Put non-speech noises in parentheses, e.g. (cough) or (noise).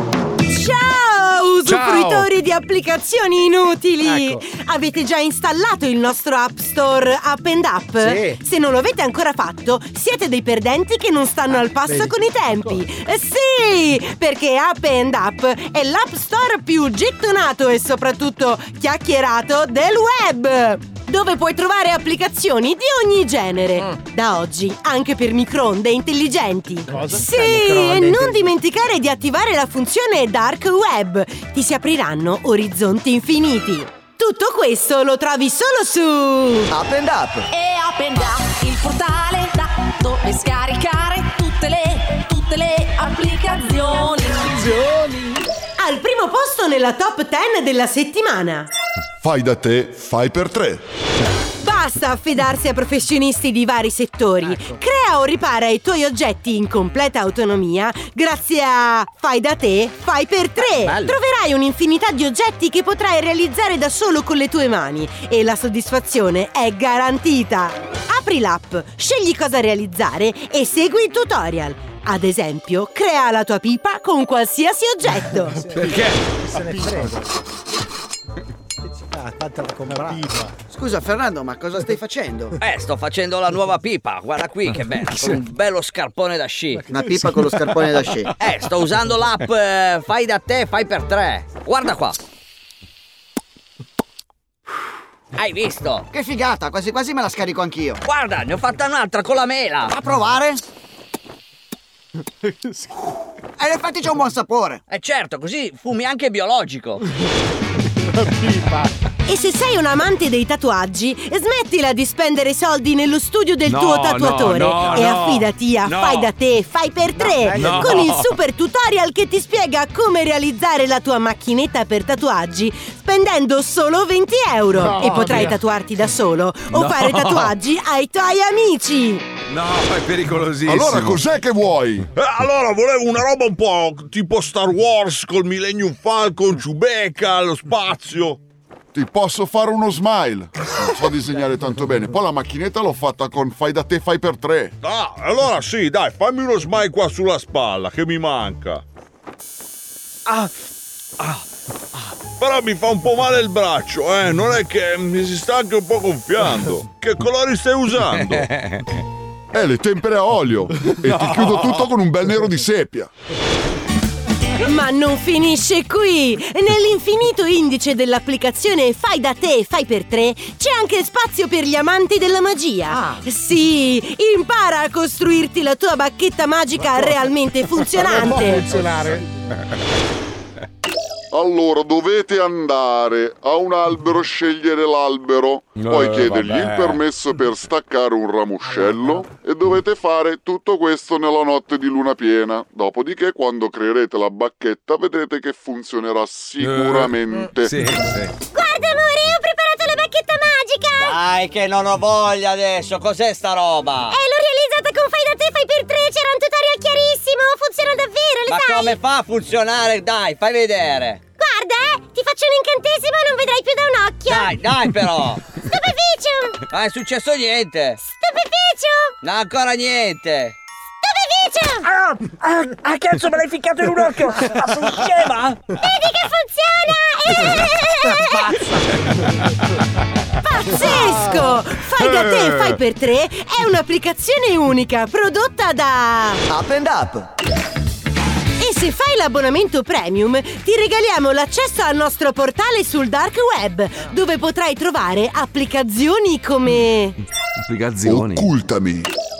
Ciao, usufruitori di applicazioni inutili! Ecco. Avete già installato il nostro App Store Up and Up? Sì. Se non lo avete ancora fatto, siete dei perdenti che non stanno al passo vedi. con i tempi. Eh, Sì, perché Up and Up è l'App Store più gettonato e soprattutto chiacchierato del web. Dove puoi trovare applicazioni di ogni genere. Da oggi anche per microonde intelligenti. Cosa? Sì, Microonde e non dimenticare di attivare la funzione Dark Web. Ti si apriranno orizzonti infiniti. Tutto questo lo trovi solo su Up and up. E Open Up, il portale da dove scaricare tutte le, tutte le applicazioni. al primo posto nella top 10 della settimana. Fai da te, fai per tre. Basta affidarsi a professionisti di vari settori. Crea o ripara i tuoi oggetti in completa autonomia grazie a Fai da te, fai per tre. bello. Troverai un'infinità di oggetti che potrai realizzare da solo con le tue mani e la soddisfazione è garantita. Apri l'app, scegli cosa realizzare e segui il tutorial. Ad esempio, crea la tua pipa con qualsiasi oggetto. (laughs) Perché? Se ne frega. Fatela come pipa. Scusa Fernando, ma cosa stai facendo? Eh, sto facendo la nuova pipa, guarda qui che bella, con un bello scarpone da sci. Una pipa con lo scarpone da sci. Eh, sto usando l'app eh, Fai da te, fai per tre. Guarda qua. Hai visto? Che figata, quasi quasi me la scarico anch'io. Guarda, ne ho fatta un'altra con la mela. A provare? (laughs) E in effetti c'è un buon sapore. Eh certo, così fumi anche biologico. (laughs) E se sei un amante dei tatuaggi, smettila di spendere soldi nello studio del No, tuo no, tatuatore no, e no. affidati a No. Fai da te, fai per tre no. con il super tutorial che ti spiega come realizzare la tua macchinetta per tatuaggi spendendo solo 20 euro No, e potrai via. tatuarti da solo o No. fare tatuaggi ai tuoi amici. No, è pericolosissimo. Allora cos'è che vuoi? Eh, allora volevo una roba un po' tipo Star Wars col Millennium Falcon, Chewbacca, lo spazio. Ti posso fare uno smile. Non so disegnare tanto bene. Poi la macchinetta l'ho fatta con fai da te, fai per tre. Ah, allora sì, dai, fammi uno smile qua sulla spalla che mi manca. Ah, Però mi fa un po' male il braccio, eh, non è che mi si sta anche un po' gonfiando. (laughs) Che colori stai usando? Eh, le tempere a olio. E ti chiudo tutto con un bel nero di seppia. Ma non finisce qui! Nell'infinito indice dell'applicazione Fai da te, fai per tre c'è anche spazio per gli amanti della magia. Sì, impara a costruirti la tua bacchetta magica realmente (laughs) Non può funzionante. funzionare. Allora, dovete andare a un albero, scegliere l'albero, poi Eh, chiedergli vabbè. il permesso per staccare un ramoscello e dovete fare tutto questo nella notte di luna piena. Dopodiché, quando creerete la bacchetta, vedrete che funzionerà sicuramente. Eh, Sì, sì. Guarda, amore, ho preparato la bacchetta magica! dai che non ho voglia adesso, cos'è sta roba? E l'ho realizzata con Fai da te, fai per tre, c'era un tutorial chiarissimo, funziona davvero, lo Ma sai? come fa a funzionare? Dai, fai vedere. Eh, faccio un incantesimo non vedrai più da un occhio! Dai, dai però. (laughs) Stupeficio! Non è successo niente. Stupeficio! No, ancora niente. Stupeficio! Ah, ah, ah, cazzo, me l'hai ficcato in un occhio. Ma (laughs) sei scema? Vedi che funziona! (laughs) Pazzesco! Fai da te, fai per tre è un'applicazione unica prodotta da... Up and up. Se fai l'abbonamento premium, ti regaliamo l'accesso al nostro portale sul dark web, dove potrai trovare applicazioni come... Applicazioni. Occultami.